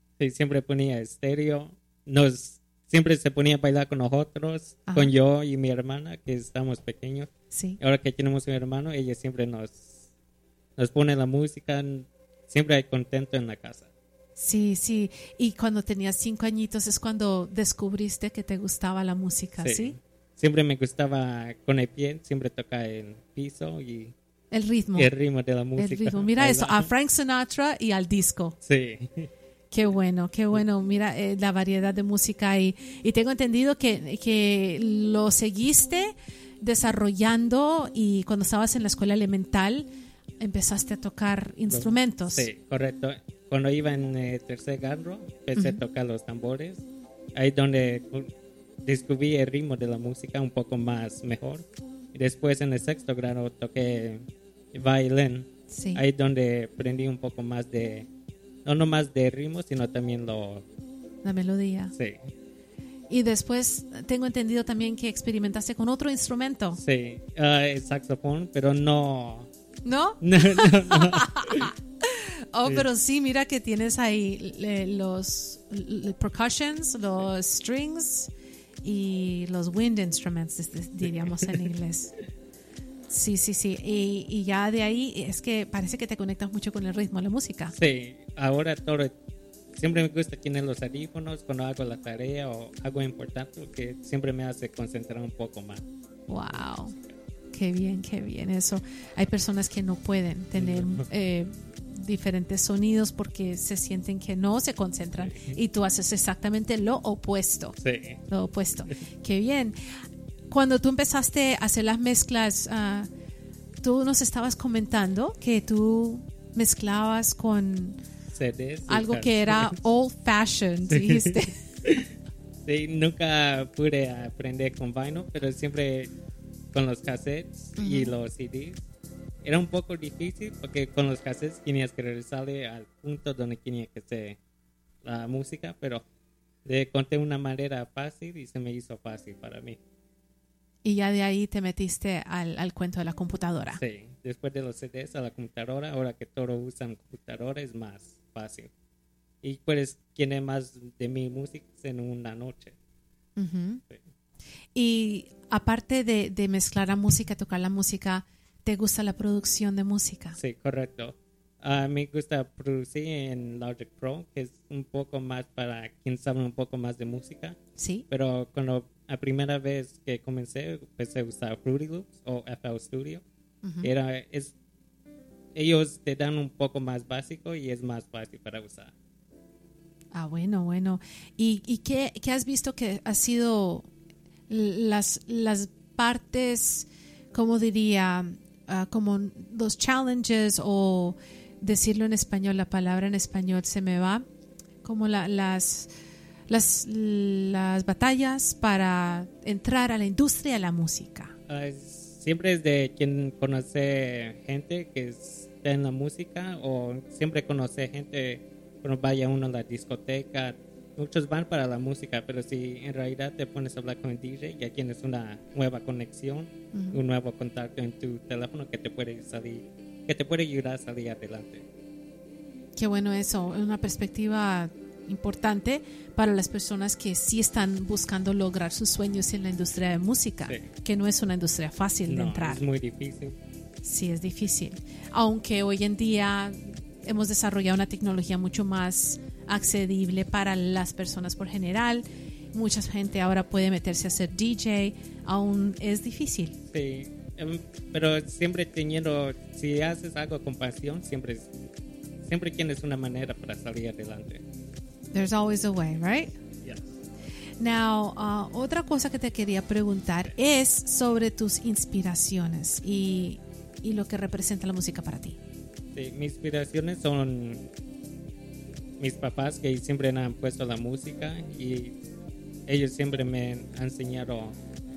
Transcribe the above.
Sí, siempre ponía estéreo. Nos, siempre se ponía a bailar con nosotros, Ajá. con yo y mi hermana, que estamos pequeños. Sí. Ahora que tenemos un hermano, ella siempre nos, nos pone la música. Siempre hay contento en la casa. Sí, sí. Y cuando tenías cinco añitos es cuando descubriste que te gustaba la música, ¿sí? Siempre me gustaba con el pie, siempre tocar el piso y El ritmo. el ritmo de la El música. ritmo. Mira eso, a. Frank Sinatra y al disco. Sí, Qué bueno, qué bueno. Mira eh, la variedad de música y, y tengo entendido que, que lo seguiste desarrollando y cuando estabas en la escuela elemental empezaste a tocar instrumentos. sí, correcto. Cuando iba en eh, tercer grado, empecé a tocar los tambores. Ahí donde cu- descubrí el ritmo de la música un poco más mejor. Y después en el sexto grado toqué violín. Sí. Ahí donde aprendí un poco más de, no nomás de ritmo, sino también lo, La melodía. sí, Y después tengo entendido también que experimentaste con otro instrumento. sí, ah, el saxofón, pero no, ¿No? no, no, no. Oh, pero sí, mira que tienes ahí eh, los percussions, los strings y los wind instruments, diríamos en inglés. Sí, sí, sí. Y, y ya de ahí es que parece que te conectas mucho con el ritmo, la música. Sí, ahora todo, siempre me gusta tener los audífonos cuando hago la tarea o algo importante, porque siempre me hace concentrar un poco más. Wow. Qué bien, qué bien eso. Hay personas que no pueden tener eh, diferentes sonidos porque se sienten que no se concentran y tú haces exactamente lo opuesto. Sí, Lo opuesto. Qué bien. Cuando tú empezaste a hacer las mezclas, ah, tú nos estabas comentando que tú mezclabas con CDs. y algo que era old fashioned, dijiste. Sí, nunca pude aprender con vinyl, pero siempre con los cassettes y los CDs. Era un poco difícil porque con los cassettes tenías que regresarle al punto donde tenía que ser la música, pero le conté una manera fácil y se me hizo fácil para mí. y ya de ahí te metiste al, al cuento de la computadora. Sí, después de los CDs a la computadora, ahora que todos usan computadora es más fácil. Y puedes tener más de mi música en una noche. Ujú. Sí. Y aparte de, de mezclar la música, tocar la música, ¿te gusta la producción de música? Sí, correcto. A mí me gusta producir en Logic Pro, que es un poco más para quien sabe un poco más de música. Sí. Pero cuando la primera vez que comencé, empecé a usar Fruity Loops o FL Studio. Ujú. Era, es, ellos te dan un poco más básico y es más fácil para usar. Ah, bueno, bueno. ¿Y, y qué, qué has visto que ha sido las, las partes, como diría, ah, como los challenges o decirlo en español, la palabra en español se me va, como la- las, las, las batallas para entrar a la industria de la música? Ah, es- siempre es de quien conoce gente que está en la música o siempre conoce gente cuando vaya uno a la discoteca. Muchos van para la música, pero si en realidad te pones a hablar con el DJ, ya tienes una nueva conexión, Ujú. un nuevo contacto en tu teléfono que te puede salir, que te puede ayudar a salir adelante. Qué bueno eso, una perspectiva importante para las personas que sí están buscando lograr sus sueños en la industria de música, Sí. que no es una industria fácil de No, entrar. es muy difícil. Sí, es difícil. Aunque hoy en día hemos desarrollado una tecnología mucho más accesible para las personas por general. Mucha gente ahora puede meterse a ser DJ, aún es difícil. Sí, em, pero siempre teniendo, si haces algo con pasión, siempre, siempre tienes una manera para salir adelante. There's always a way, right? Now, uh, otra cosa que te quería preguntar es sobre tus inspiraciones y, y lo que representa la música para ti. Sí, mis inspiraciones son mis papás que siempre han puesto la música y ellos siempre me han enseñado